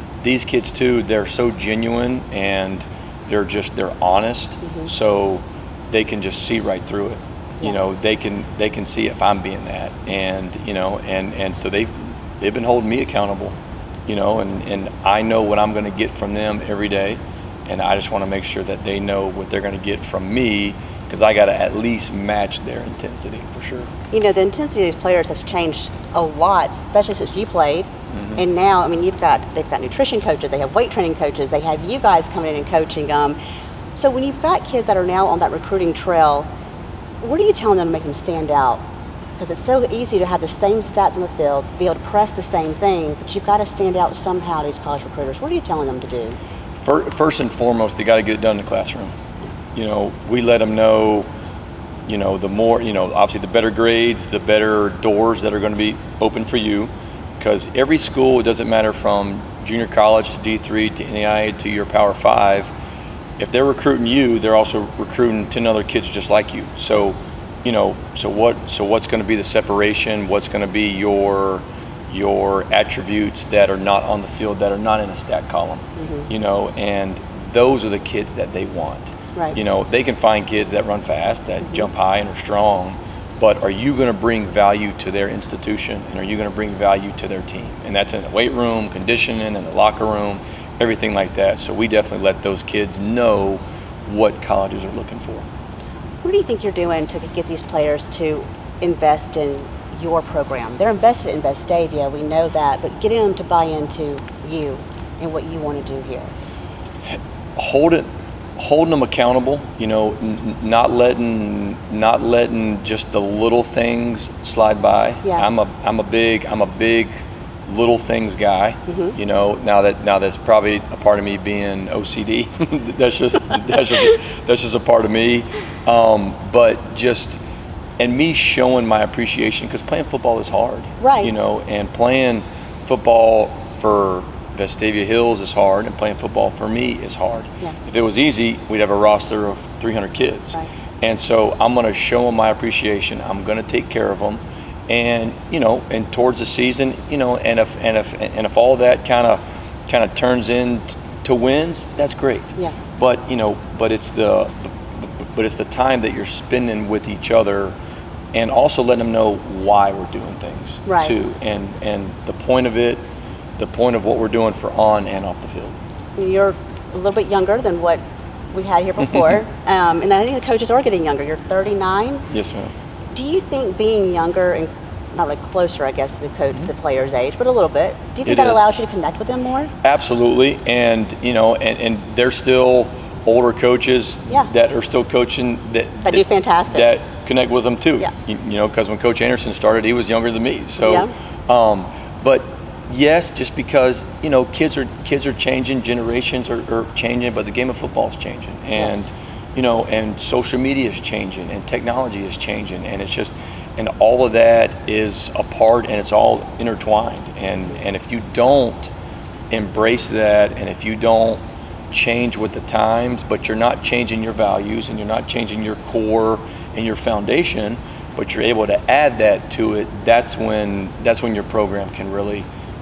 these kids too, they're so genuine and they're just they're honest mm-hmm. so they can just see right through it yeah. you know they can they can see if i'm being that and you know and and so they they've been holding me accountable you know, and, and I know what I'm going to get from them every day, and I just want to make sure that they know what they're going to get from me because I got to at least match their intensity for sure. You know, the intensity of these players has changed a lot, especially since you played. Mm-hmm. And now, I mean, you've got they've got nutrition coaches, they have weight training coaches, they have you guys coming in and coaching them. Um, so when you've got kids that are now on that recruiting trail, what are you telling them to make them stand out? Because it's so easy to have the same stats in the field, be able to press the same thing, but you've got to stand out somehow. These college recruiters, what are you telling them to do? First and foremost, they got to get it done in the classroom you know, we let them know, you know, the more, you know, obviously the better grades, the better doors that are going to be open for you. Because every school, it doesn't matter from junior college to D3 to NAIA to your Power Five, if they're recruiting you, they're also recruiting 10 other kids just like you. So, you know, so what, so what's going to be the separation? What's going to be your, your attributes that are not on the field that are not in a stat column, mm-hmm. you know, and those are the kids that they want. Right. You know, they can find kids that run fast, that mm-hmm. jump high and are strong, but are you going to bring value to their institution and are you going to bring value to their team? And that's in the weight room, conditioning, in the locker room, everything like that. So we definitely let those kids know what colleges are looking for. What do you think you're doing to get these players to invest in your program? They're invested in Vestavia, we know that, but getting them to buy into you and what you want to do here. Hold it holding them accountable. You know, n- not letting not letting just the little things slide by. Yeah. I'm a I'm a big I'm a big little things guy. Mm-hmm. You know, now that now that's probably a part of me being OCD. that's just that's just that's just a part of me. Um, but just and me showing my appreciation because playing football is hard. Right. You know, and playing football for Vestavia Hills is hard, and playing football for me is hard. Yeah. If it was easy, we'd have a roster of 300 kids. Right. And so I'm going to show them my appreciation. I'm going to take care of them, and you know, and towards the season, you know, and if and if and if all that kind of kind of turns into wins, that's great. Yeah. But you know, but it's the but it's the time that you're spending with each other and also letting them know why we're doing things right. too and and the point of it the point of what we're doing for on and off the field. You're a little bit younger than what we had here before, um, and I think the coaches are getting younger. You're 39. Yes, ma'am. Do you think being younger and not really closer, I guess, to the coach, mm-hmm. the player's age, but a little bit. Do you think it that is. allows you to connect with them more? Absolutely, and you know, and, and they're still older coaches yeah. that are still coaching that, that, that do fantastic that connect with them too. Yeah. You, you know, because when Coach Anderson started, he was younger than me. So, yeah. um, but yes, just because you know kids are kids are changing, generations are, are changing, but the game of football is changing, and yes. you know, and social media is changing, and technology is changing, and it's just, and all of that is a part, and it's all intertwined, and and if you don't embrace that, and if you don't change with the times, but you're not changing your values, and you're not changing your core and your foundation, but you're able to add that to it, that's when that's when your program can really